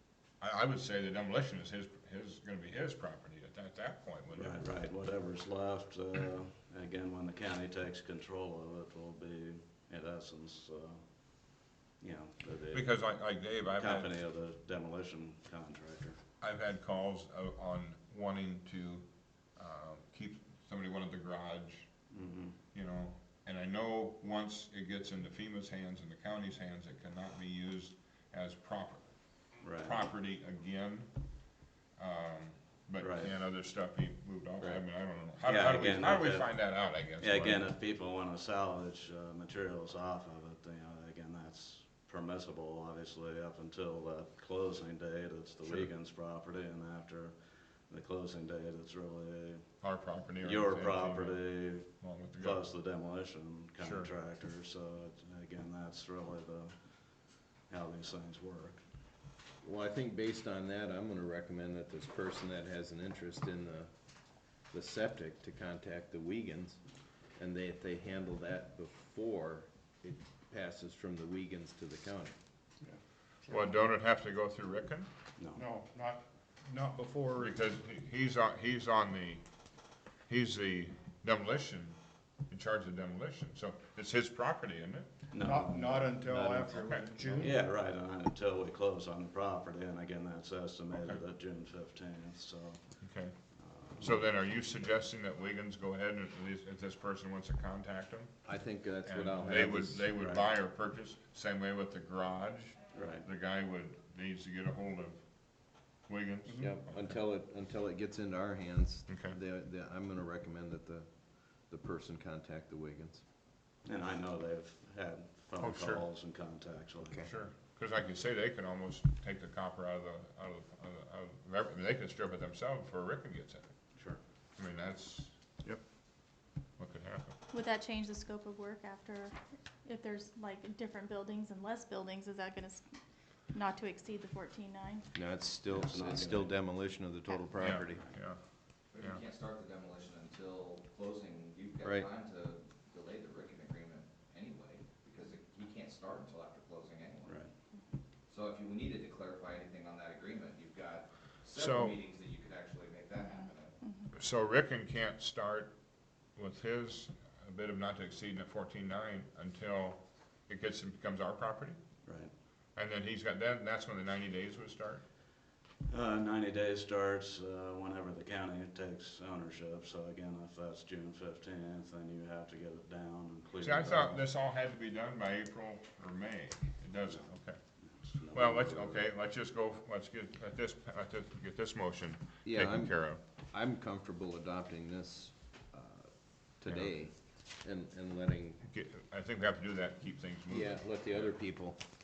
I, I would say the demolition is his, his, gonna be his property at that, that point, wouldn't it? Right, right, whatever's left, uh, again, when the county takes control of it, will be, in essence, uh, you know, the- Because like, like Dave, the I've had, company of the demolition contractor. I've had calls o- on wanting to, um, keep, somebody wanted the garage, Mhm. you know, and I know once it gets into FEMA's hands and the county's hands, it cannot be used as proper, Right, property again. Um, but Right. can other stuff be moved off? I Right. mean, I don't know. How, Yeah, how do we, again, how do we that- find that out, I guess? yeah, what- again, if people wanna salvage, uh, materials off of it, you know, again, that's permissible, obviously, up until the closing date, it's the Sure. Wiegand's property, and after the closing date, it's really Our property. or your anything, property, Along with the plus the demolition Sure. contractor, so it- again, that's really the, how these things work. Well, I think based on that, I'm gonna recommend that this person that has an interest in the, the septic to contact the Wiegans, and they, if they handle that before it passes from the Wiegans to the county. Well, don't it have to go through Rickon? No, No, not, not before, Because he- he's on, he's on the, he's the demolition, in charge of demolition, so it's his property, isn't it? not, no. not until Not after until- was it June. Yeah, right, and until we close on the property, and again, that's estimated at June fifteenth, so. Okay. So then are you suggesting that Wiggins go ahead and at least, if this person wants to contact him? I think that's what And I'll they have would, is- they would right. buy or purchase, same way with the garage, Right, the guy would, needs to get a hold of Wiggins? Yep, Okay. until it, until it gets into our hands, Okay. they, they, I'm gonna recommend that the, the person contact the Wiegans. and I know they've had phone Oh, sure. calls and contacts like that. Sure, because like you say, they can almost take the copper out of the, out of, out of- out of, everything. they can strip it themselves before Rickon gets it. Sure. I mean, that's. Yep. What could happen. Would that change the scope of work after, if there's like different buildings and less buildings, is that gonna, s- not to exceed the fourteen-nine? No, it's still, That's not it's still gonna- demolition of the total Yeah, property. Yeah, But you Yeah. can't start the demolition until closing, you've got Right. time to delay the Rickon agreement anyway, because it- he can't start until after closing anyway. Right, So if you needed to clarify anything on that agreement, you've got So- several meetings that you could actually make that happen at. so Rickon can't start with his bid of not to exceed the fourteen-nine until it gets, and becomes our property? right. And then he's got, then, that's when the ninety days would start? Uh, ninety days starts, uh, whenever the county takes ownership, so again, if that's June fifteenth, then you have to get it down and clear. See, I it thought out. this all had to be done by April or May, it doesn't, okay. It's no- Well, let's, okay, let's just go, let's get, let this, let this, get this motion Yeah, taken I'm- care of. I'm comfortable adopting this uh, today and, and letting, Get- I think we have to do that, keep things moving. yeah, let the other people,